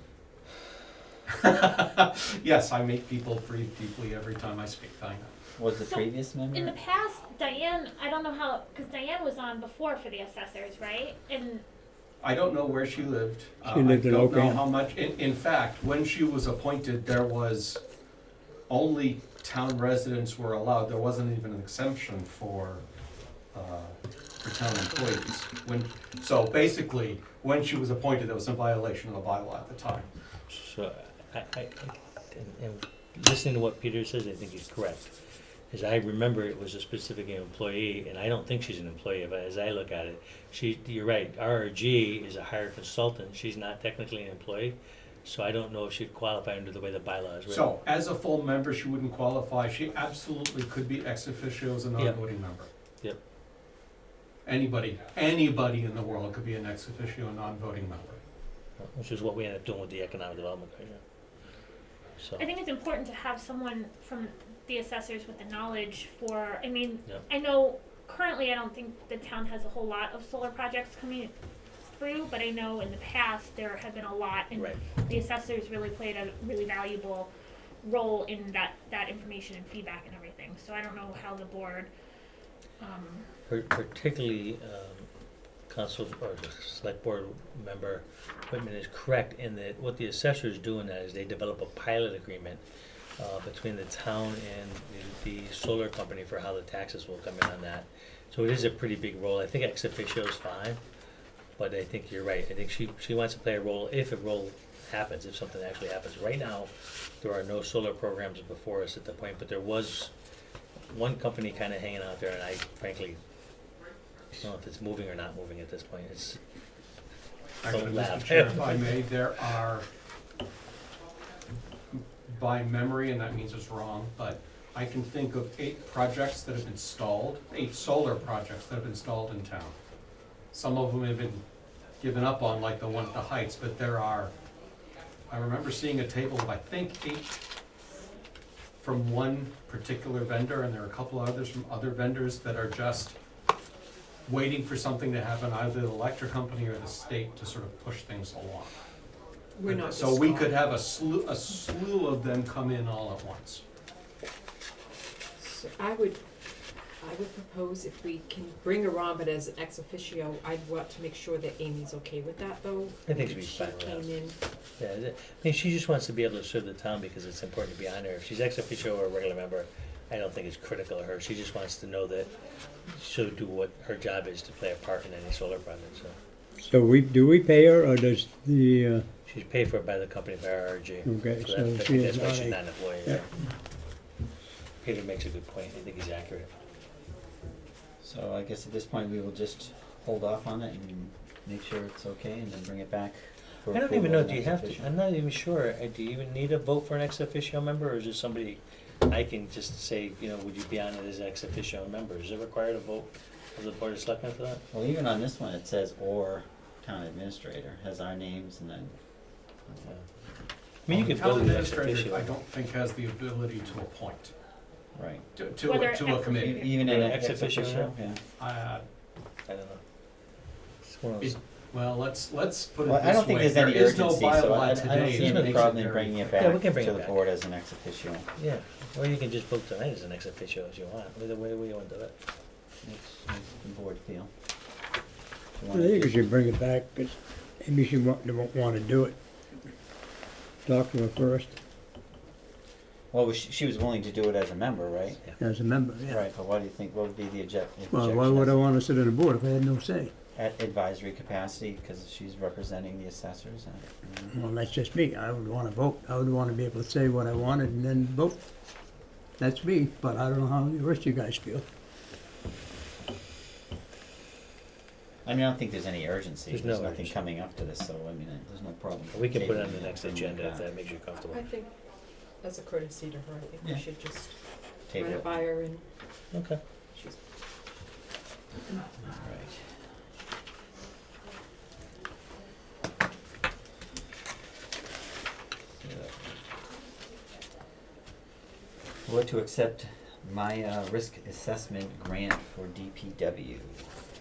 the town. Yes, I make people breathe deeply every time I speak, I know. Was the So, previous In the member? past, Diane, I don't know how, because Diane was on before for the assessors, right? And I don't know where she lived. Uh, She lived in I don't know Oakham. how much, in, in fact, when she was appointed, there was only town residents were allowed, there wasn't even an exemption for, uh, for town employees. When, so basically, when she was appointed, there was a violation of the bylaw at the time. So, I, I, I- and, and listening to what Peter says, I think he's correct. As I remember, it was a specific employee, and I don't think she's an employee, but as I look at it, she, you're right, RRG is a hired consultant, she's not technically an employee, so I don't know if she'd qualify under the way the bylaw is written. So as a full member, she wouldn't qualify. She absolutely could be ex officio as a non-voting member. Yep. Anybody, anybody in the world could be an ex officio, non-voting member. Which is what we end up doing with the economic development right now. So, I think it's important to have someone from the assessors with the knowledge for, I mean, Yeah. I know currently I don't think the town has a whole lot of solar projects coming through, but I know in the past there have been a lot and right, the assessors really played a really valuable role in that, that information and feedback and everything. So I don't know how the board, um, Per- particularly, um, council or the select board member Whitman is correct in that what the assessor is doing now is they develop a pilot agreement uh, between the town and the, the solar company for how the taxes will come in on that. So it is a pretty big role. I think ex officio is fine, but I think you're right. I think she, she wants to play a role if a role happens, if something actually happens. Right now, there are no solar programs before us at the point, but there was one company kind of hanging out there, and I frankly don't know if it's moving or not moving at this point. It's Actually, Don't Mr. laugh. Chair, if I may, there are, by memory, and that means it's wrong, but I can think of eight projects that have been stalled, eight solar projects that have been stalled in town. Some of them have been given up on, like the one at the Heights, but there are, I remember seeing a table of, I think, eight from one particular vendor, and there are a couple others from other vendors that are just waiting for something to happen, either the electric company or the state to sort of push things along. We're not. So we disqualified. could have a slew, a slew of them come in all at once. So I would, I would propose if we can bring her on, but as an ex officio, I'd want to make sure that Amy's okay with that though. I think she'd be fine with She came that. in, Yeah, is it- I mean, she just wants to be able to serve the town because it's important to be on there. If she's ex officio or a regular member, I don't think it's critical to her. She just wants to know that she'll do what her job is to play a part in any solar project, so. So we, do we pay her or does the, uh, She's paid for it by the company by RRG. Okay, So that- Mm-hmm. so she that's is why not she's a- not an employee, yeah. yeah. Peter makes a good point. I think he's accurate. So I guess at this point, we will just hold off on it and make sure it's okay and then bring it back for I don't approval even know, as do you an have to, official. I'm not even sure, Uh, do you even need a vote for an ex officio member, or is it somebody, I can just say, you know, would you be on it as ex officio member? Is it required a vote of the board of selectmen for that? Well, even on this one, it says or town administrator, has our names and then. Yeah. I mean, you could Town build an ex administrator, officio. I don't think has the ability to appoint, Right. to, to, Whether a- to a ex E- committee. Even in Yeah, an ex ex officio. officio, yeah. Uh, I don't know. It's one of those- well, let's, let's put it Well, I this don't think way, there's any there is urgency, no so I I bylaw today. don't see that any makes it problem in very bringing it clear. back Yeah, we can bring to it the back. board as an ex officio. yeah, or you can just vote tonight as an ex officio if you want, either way, we want to do it. Makes- makes the board feel. Do you I wanna think we keep- should bring it back, because maybe she won't, won't want to do it. Talk to her first, Well, was she, she was willing to do it as a member, right? as a member, yeah. Right, but why do you think, what would be the object, objection? Well, why would I as- want to sit on the board if I had no say? At advisory capacity, because she's representing the assessors and. Well, that's just me, I would want to vote, I would want to be able to say what I wanted and then vote. That's me, but I don't know how the rest of you guys feel. I mean, I don't think there's any urgency, There's there's no nothing urgency. coming up to this, so I mean, I- there's no problem. We can put it on tabling the next and agenda bringing if that it back. makes you comfortable. I think, as a courtesy to her, I think Yeah. we should just Table run it it. by her and Okay. she's, Right. So, Vote to accept my uh, risk assessment grant for DPW.